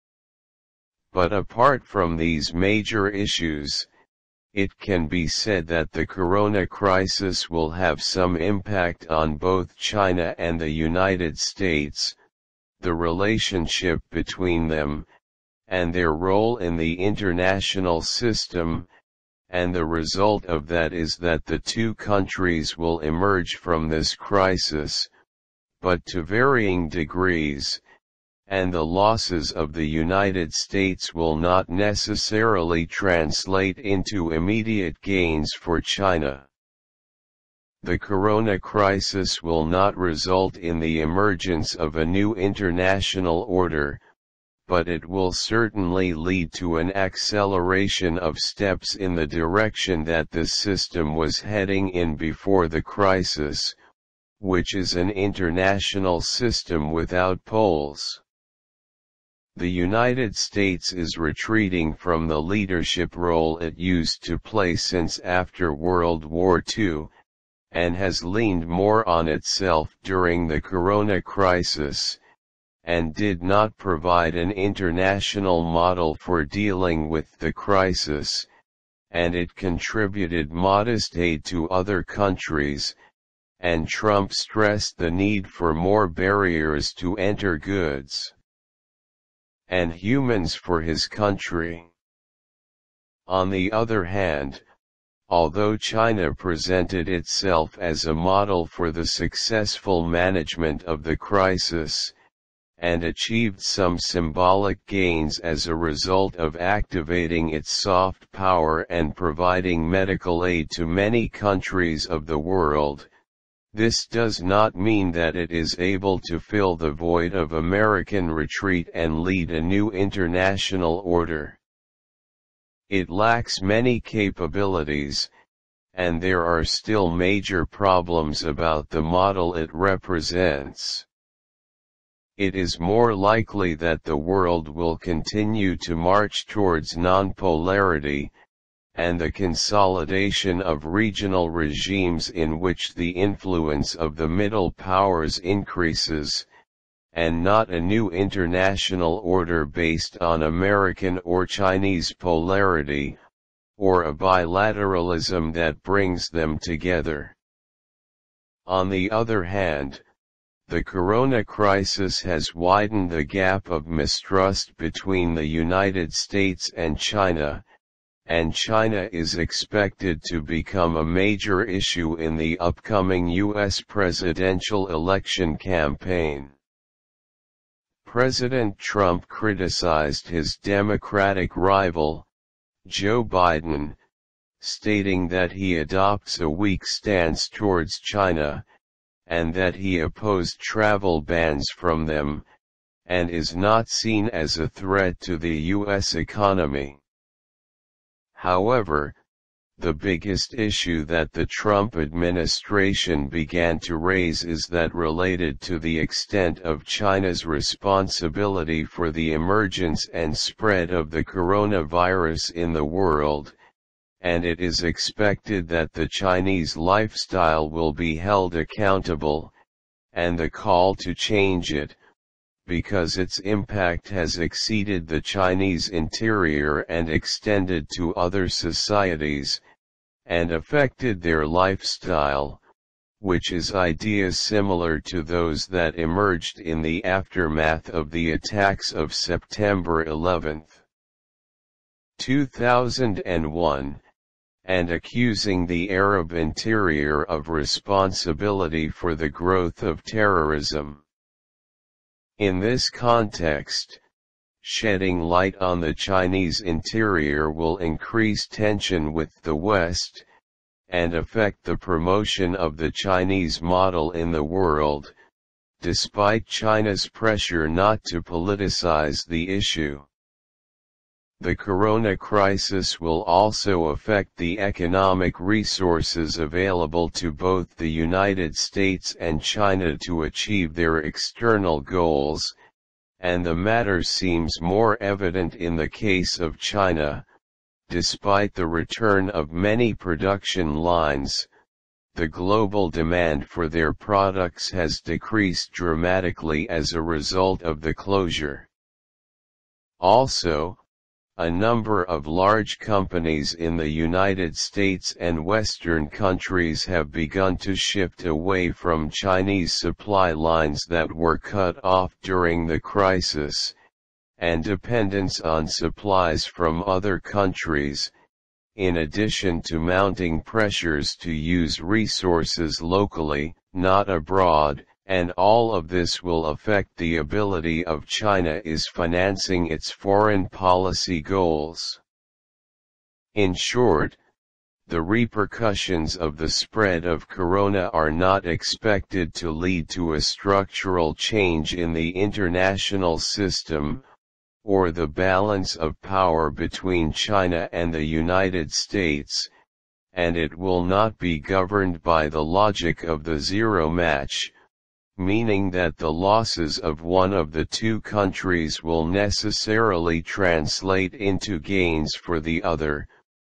But apart from these major issues, it can be said that the corona crisis will have some impact on both China and the United States, the relationship between them, and their role in the international system, and the result of that is that the two countries will emerge from this crisis, but to varying degrees, and the losses of the United States will not necessarily translate into immediate gains for China. The corona crisis will not result in the emergence of a new international order, but it will certainly lead to an acceleration of steps in the direction that the system was heading in before the crisis, which is an international system without poles. The United States is retreating from the leadership role it used to play since after World War II, and has leaned more on itself during the corona crisis, and did not provide an international model for dealing with the crisis, and it contributed modest aid to other countries, and Trump stressed the need for more barriers to enter goods and humans for his country. On the other hand, although China presented itself as a model for the successful management of the crisis, and achieved some symbolic gains as a result of activating its soft power and providing medical aid to many countries of the world. This does not mean that it is able to fill the void of American retreat and lead a new international order. It lacks many capabilities, and there are still major problems about the model it represents it is more likely that the world will continue to march towards non-polarity, and the consolidation of regional regimes in which the influence of the middle powers increases, and not a new international order based on American or Chinese polarity, or a bilateralism that brings them together. On the other hand, the corona crisis has widened the gap of mistrust between the United States and China, and China is expected to become a major issue in the upcoming U.S. presidential election campaign. President Trump criticized his Democratic rival, Joe Biden, stating that he adopts a weak stance towards China, and that he opposed travel bans from them, and is not seen as a threat to the U.S. economy. However, the biggest issue that the Trump administration began to raise is that related to the extent of China's responsibility for the emergence and spread of the coronavirus in the world, and it is expected that the Chinese lifestyle will be held accountable, and the call to change it, because its impact has exceeded the Chinese interior and extended to other societies, and affected their lifestyle, which is ideas similar to those that emerged in the aftermath of the attacks of September 11, 2001, and accusing the Arab interior of responsibility for the growth of terrorism. In this context, shedding light on the Chinese interior will increase tension with the West, and affect the promotion of the Chinese model in the world, despite China's pressure not to politicize the issue. The corona crisis will also affect the economic resources available to both the United States and China to achieve their external goals, and the matter seems more evident in the case of China, despite the return of many production lines, the global demand for their products has decreased dramatically as a result of the closure. Also, a number of large companies in the United States and Western countries have begun to shift away from Chinese supply lines that were cut off during the crisis, and dependence on supplies from other countries, in addition to mounting pressures to use resources locally, not abroad, and all of this will affect the ability of China is financing its foreign policy goals. In short, the repercussions of the spread of corona are not expected to lead to a structural change in the international system, or the balance of power between China and the United States, and it will not be governed by the logic of the zero match, meaning that the losses of one of the two countries will necessarily translate into gains for the other,